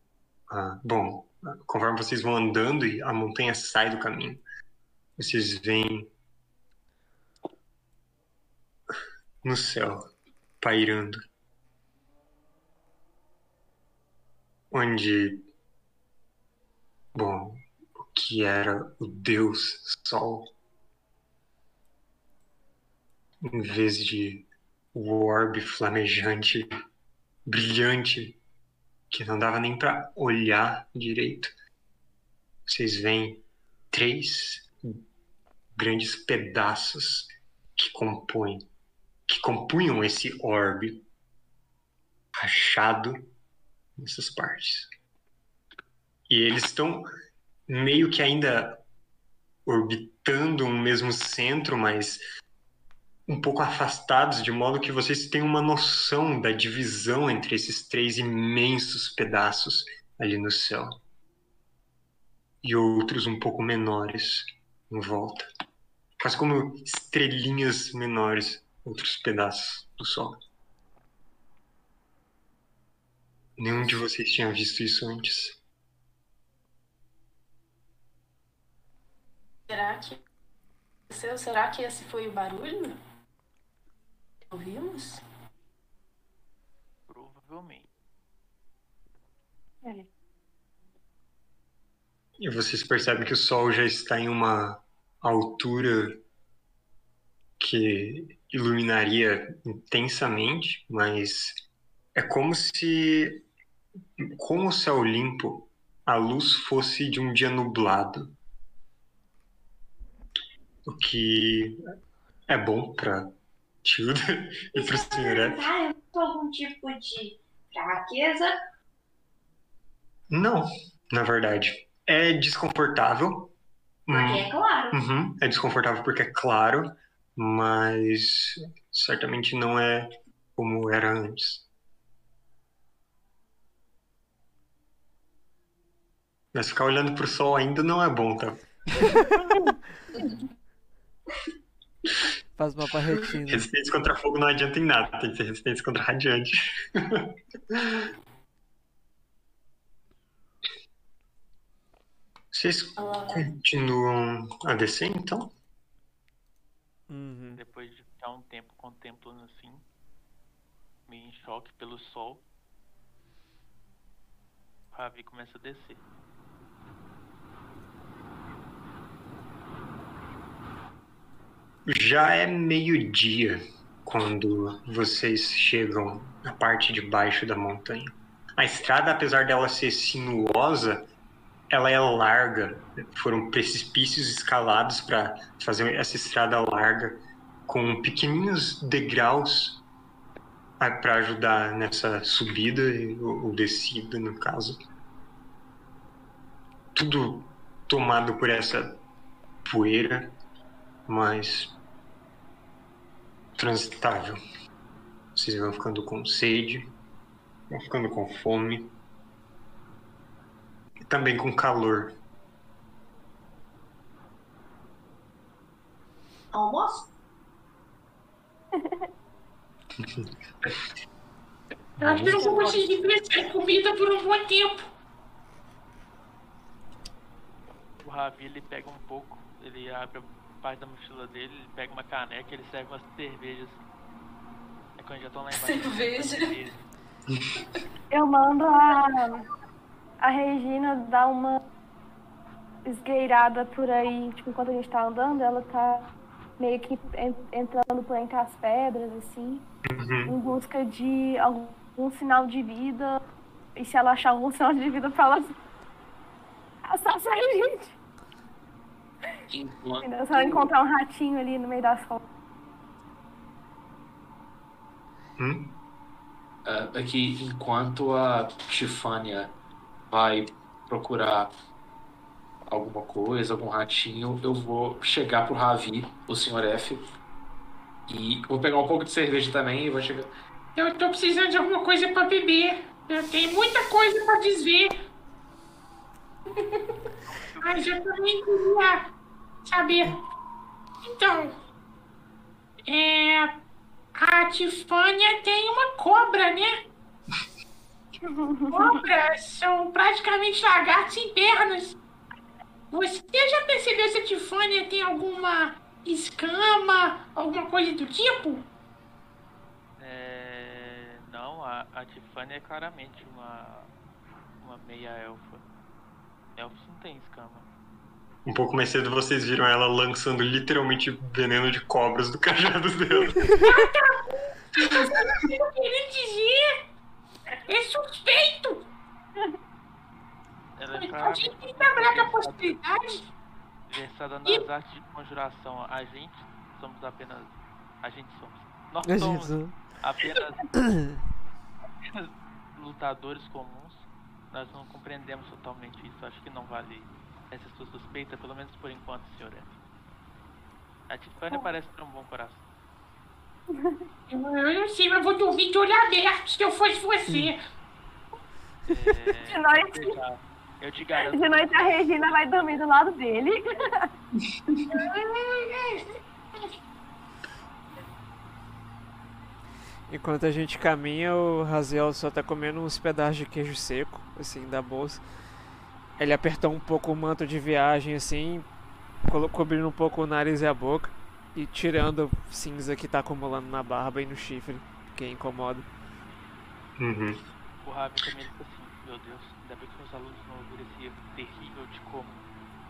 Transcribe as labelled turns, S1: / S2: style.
S1: Ah, bom, conforme vocês vão andando e a montanha sai do caminho, vocês veem no céu, pairando, onde, bom, o que era o Deus Sol em vez de o orbe flamejante, brilhante, que não dava nem para olhar direito. Vocês veem três grandes pedaços que compõem, que compunham esse orbe rachado nessas partes. E eles estão meio que ainda orbitando um mesmo centro, mas um pouco afastados, de modo que vocês tenham uma noção da divisão entre esses três imensos pedaços ali no céu. E outros um pouco menores em volta. Quase como estrelinhas menores, outros pedaços do sol. Nenhum de vocês tinha visto isso antes.
S2: Será que. Será que esse foi o barulho? Ouvimos?
S3: Provavelmente.
S4: É.
S1: E vocês percebem que o sol já está em uma altura que iluminaria intensamente, mas é como se, com o céu limpo, a luz fosse de um dia nublado. O que é bom para Tilda e para o senhor.
S5: eu tô algum tipo de fraqueza?
S1: Não, na verdade. É desconfortável.
S5: Porque
S1: Hum,
S5: é claro.
S1: Uhum, É desconfortável porque é claro, mas certamente não é como era antes. Mas ficar olhando pro sol ainda não é bom, tá?
S6: Faz uma.
S1: Resistência contra fogo não adianta em nada, tem que ser resistência contra radiante. Vocês continuam a descer, então?
S6: Uhum.
S3: Depois de ficar um tempo contemplando assim, meio em choque pelo sol, o Ravi começa a descer.
S1: Já é meio-dia quando vocês chegam na parte de baixo da montanha. A estrada, apesar dela ser sinuosa, ela é larga. Foram precipícios escalados para fazer essa estrada larga, com pequeninos degraus para ajudar nessa subida ou descida, no caso. Tudo tomado por essa poeira, mas transitável. Vocês vão ficando com sede, vão ficando com fome e também com calor.
S5: Almoço?
S7: Eu acho que eu não vou conseguir pensar comida por um bom tempo.
S3: O Ravi ele pega um pouco, ele abre a parte da mochila dele, ele pega uma caneca, ele serve umas cervejas. É quando já estão lá embaixo. uma
S2: Cerveja.
S4: Eu mando a, a Regina dar uma esgueirada por aí, tipo, enquanto a gente tá andando, ela tá meio que en- entrando por entre as pedras, assim,
S1: Uhum.
S4: em busca de algum sinal de vida. E se ela achar algum sinal de vida pra ela assassinar a gente. Se ela encontrar um ratinho ali no meio das fotos.
S1: Hum?
S8: ah, aqui, enquanto a Tifânia vai procurar alguma coisa, algum ratinho, eu vou chegar pro Ravi, o Sr. F, e vou pegar um pouco de cerveja também e vou chegar.
S7: Eu tô precisando de alguma coisa pra beber. Eu tenho muita coisa pra desver. Mas eu também queria saber. Então, é. A Tifânia tem uma cobra, né? Cobras são praticamente lagartos sem pernas. Você já percebeu se a Tifânia tem alguma escama, alguma coisa do tipo?
S3: É, não, a, a Tiffany é claramente uma, uma meia elfa. Elfos não tem escama.
S1: Um pouco mais cedo vocês viram ela lançando literalmente veneno de cobras do cajado dela.
S7: Eu tô querendo dizer. É suspeito!
S3: Ela é
S7: A
S3: claramente
S7: gente tem que trabalhar com a possibilidade.
S3: versada nas artes de conjuração. A gente somos apenas. A gente somos. Nós
S6: A
S3: somos
S6: gente-
S3: apenas, apenas lutadores comuns. Nós não compreendemos totalmente isso. Acho que não vale essa sua suspeita, pelo menos por enquanto, senhor F. A Tiffany parece ter um bom coração.
S7: Eu, não sei, mas vou dormir de olho aberto se eu fosse você.
S3: É,
S4: De noite,
S3: eu te garanto.
S4: de noite a Regina vai dormir do lado dele.
S6: Enquanto a gente caminha, o Raziel só tá comendo uns pedaços de queijo seco, assim, da bolsa. Ele apertou um pouco o manto de viagem, assim, cobrindo um pouco o nariz e a boca. E tirando cinza que tá acumulando na barba e no chifre, que incomoda.
S1: Uhum.
S3: O Ravi também fica assim, meu Deus, ainda bem que meus alunos não ouviram esse erro terrível de como